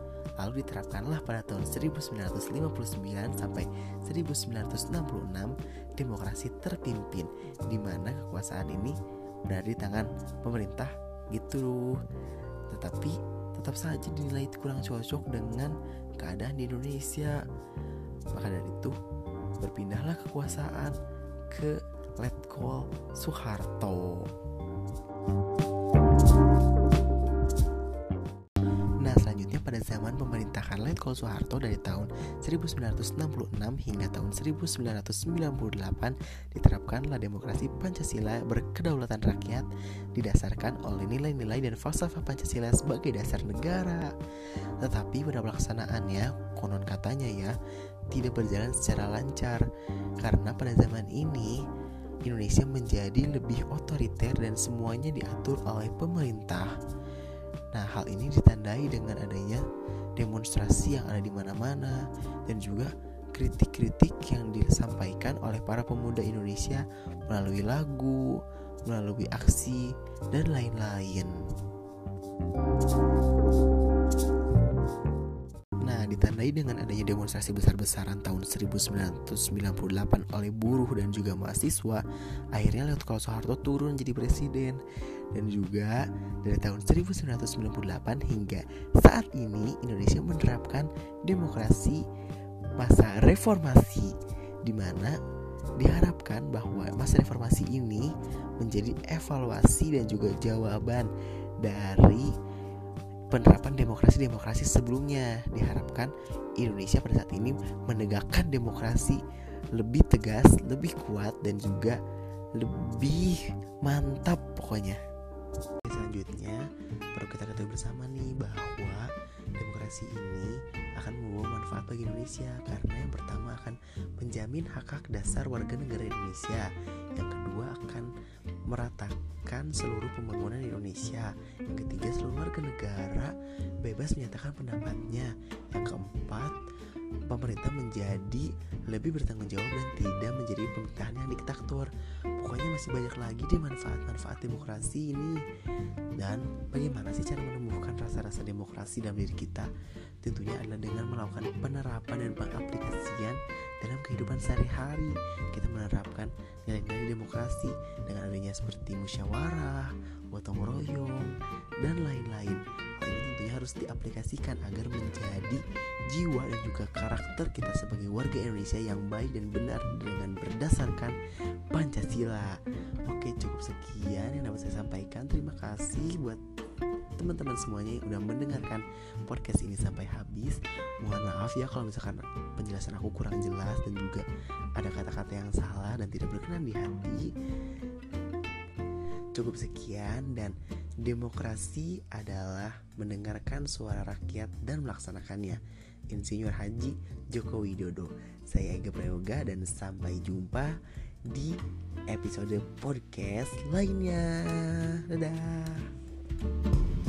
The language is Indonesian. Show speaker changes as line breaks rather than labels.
Lalu diterapkanlah pada tahun 1959 sampai 1966 demokrasi terpimpin di mana kekuasaan ini berada di tangan pemerintah gitu. Tetapi tetap saja dinilai kurang cocok dengan keadaan di Indonesia. Maka dari itu berpindahlah kekuasaan ke Letkol Soeharto. Pada zaman pemerintahan Letkol Soeharto dari tahun 1966 hingga tahun 1998 diterapkanlah demokrasi Pancasila berkedaulatan rakyat didasarkan oleh nilai-nilai dan falsafah Pancasila sebagai dasar negara. Tetapi pada pelaksanaannya, konon katanya ya, tidak berjalan secara lancar karena pada zaman ini Indonesia menjadi lebih otoriter dan semuanya diatur oleh pemerintah. Nah, hal ini ditandai dengan adanya demonstrasi yang ada di mana-mana dan juga kritik-kritik yang disampaikan oleh para pemuda Indonesia melalui lagu, melalui aksi, dan lain-lain. Nah, di ditandai dengan adanya demonstrasi besar-besaran tahun 1998 oleh buruh dan juga mahasiswa, akhirnya Leopold Soeharto turun jadi presiden. Dan juga dari tahun 1998 hingga saat ini Indonesia menerapkan demokrasi masa reformasi di mana diharapkan bahwa masa reformasi ini menjadi evaluasi dan juga jawaban dari penerapan demokrasi-demokrasi sebelumnya diharapkan Indonesia pada saat ini menegakkan demokrasi lebih tegas, lebih kuat dan juga lebih mantap pokoknya. Selanjutnya perlu kita ketahui bersama nih bahwa demokrasi ini akan membawa manfaat bagi Indonesia karena yang pertama akan menjamin hak-hak dasar warga negara Indonesia, yang kedua akan meratakan seluruh pembangunan Indonesia. Yang ketiga, seluruh warga negara bebas menyatakan pendapatnya. Yang keempat, pemerintah menjadi lebih bertanggung jawab dan tidak menjadi pemerintahan yang diktator. Pokoknya masih banyak lagi deh manfaat-manfaat demokrasi ini. Dan bagaimana sih cara menumbuhkan rasa-rasa demokrasi dalam diri kita? Tentunya adalah dengan melakukan penerapan dan pengaplikasian dalam kehidupan sehari-hari. Kita menerapkan nilai-nilai demokrasi dengan adanya seperti musyawarah, gotong royong, dan lain-lain. Hal ini tentunya harus diaplikasikan agar menjadi jiwa dan juga karakter kita sebagai warga Indonesia yang baik dan benar dengan berdasarkan Pancasila. Oke, cukup sekian yang dapat saya sampaikan. Terima kasih buat teman-teman semuanya yang udah mendengarkan podcast ini sampai habis. Mohon maaf ya kalau misalkan penjelasan aku kurang jelas dan juga ada kata-kata yang salah dan tidak berkenan di hati. Cukup sekian dan demokrasi adalah mendengarkan suara rakyat dan melaksanakannya. Insinyur Haji Joko Widodo. Saya Ega Prayoga dan sampai jumpa di episode podcast lainnya. Dadah.